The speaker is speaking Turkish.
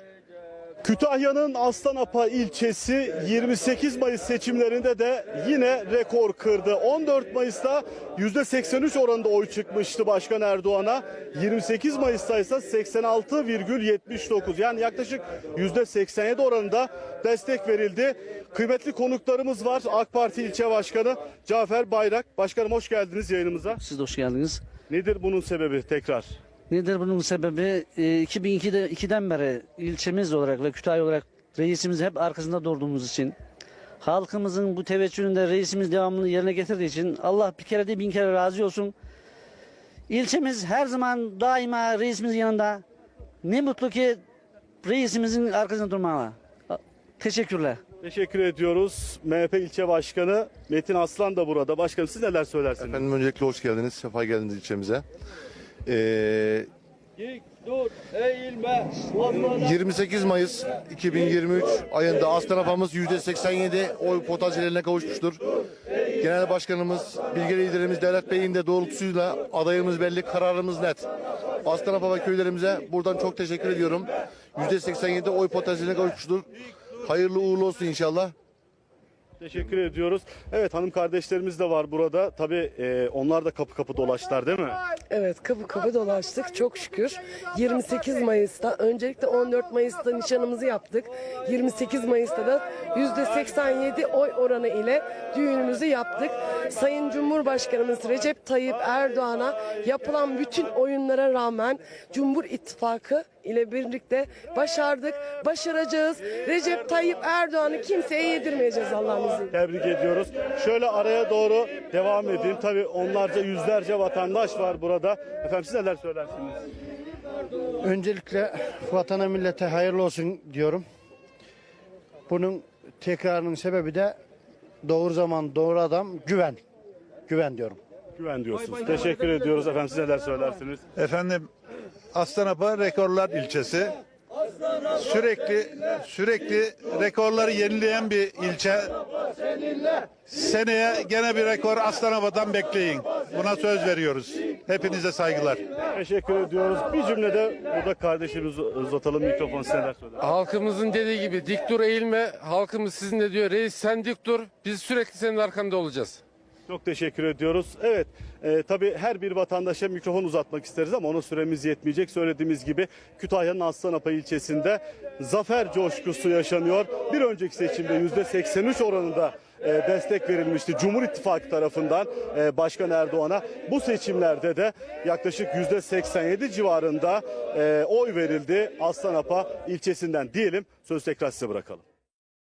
Kütahya'nın Aslanapa ilçesi 28 Mayıs seçimlerinde de yine rekor kırdı. 14 Mayıs'ta %83 oranında oy çıkmıştı Başkan Erdoğan'a. 28 Mayıs'ta ise 86,79 yani yaklaşık %87 oranında destek verildi. Kıymetli konuklarımız var. AK Parti ilçe başkanı Cafer Bayrak. Başkanım hoş geldiniz yayınımıza. Siz de hoş geldiniz. Nedir bunun sebebi tekrar? Nedir bunun sebebi? Ee, 2002'de 2'den beri ilçemiz olarak ve Kütahya olarak reisimiz hep arkasında durduğumuz için halkımızın bu teveccühünde reisimiz devamlı yerine getirdiği için Allah bir kere de bin kere razı olsun. İlçemiz her zaman daima reisimizin yanında. Ne mutlu ki reisimizin arkasında durmaya. Teşekkürler. Teşekkür ediyoruz. MHP ilçe başkanı Metin Aslan da burada. Başkanım siz neler söylersiniz? Efendim öncelikle hoş geldiniz. Sefa geldiniz ilçemize. Ee, 28 Mayıs 2023 ayında Aslan Afamız %87 oy potansiyeline kavuşmuştur. Genel Başkanımız, bilgi liderimiz Devlet Bey'in de doğrultusuyla adayımız belli, kararımız net. Aslan Afa köylerimize buradan çok teşekkür ediyorum. %87 oy potansiyeline kavuşmuştur. Hayırlı uğurlu olsun inşallah. Teşekkür ediyoruz. Evet hanım kardeşlerimiz de var burada. Tabii e, onlar da kapı kapı dolaştılar değil mi? Evet kapı kapı dolaştık çok şükür. 28 Mayıs'ta öncelikle 14 Mayıs'ta nişanımızı yaptık. 28 Mayıs'ta da %87 oy oranı ile düğünümüzü yaptık. Sayın Cumhurbaşkanımız Recep Tayyip Erdoğan'a yapılan bütün oyunlara rağmen Cumhur İttifakı ile birlikte başardık, başaracağız. Recep Tayyip Erdoğan'ı kimseye yedirmeyeceğiz Allah'ın izniyle. Tebrik ediyoruz. Şöyle araya doğru devam edeyim. Tabii onlarca yüzlerce vatandaş var burada. Efendim siz neler söylersiniz? Öncelikle vatana millete hayırlı olsun diyorum. Bunun tekrarının sebebi de doğru zaman doğru adam güven. Güven diyorum. Güven diyorsunuz. Teşekkür ediyoruz efendim. Siz neler söylersiniz? Efendim Aslanapa Rekorlar ilçesi. Sürekli sürekli rekorları yenileyen bir ilçe. Seneye gene bir rekor Aslanapa'dan bekleyin. Buna söz veriyoruz. Hepinize saygılar. Teşekkür ediyoruz. Bir cümlede burada kardeşimiz uzatalım mikrofon siz neler? Halkımızın dediği gibi dik dur eğilme. Halkımız sizin de diyor reis sen dik dur. Biz sürekli senin arkanda olacağız. Çok teşekkür ediyoruz. Evet, e, tabii her bir vatandaşa mikrofon uzatmak isteriz ama ona süremiz yetmeyecek. Söylediğimiz gibi Kütahya'nın Aslanapa ilçesinde zafer coşkusu yaşanıyor. Bir önceki seçimde %83 oranında e, destek verilmişti Cumhur İttifakı tarafından e, Başkan Erdoğan'a. Bu seçimlerde de yaklaşık %87 civarında e, oy verildi Aslanapa ilçesinden diyelim. Söz tekrar size bırakalım.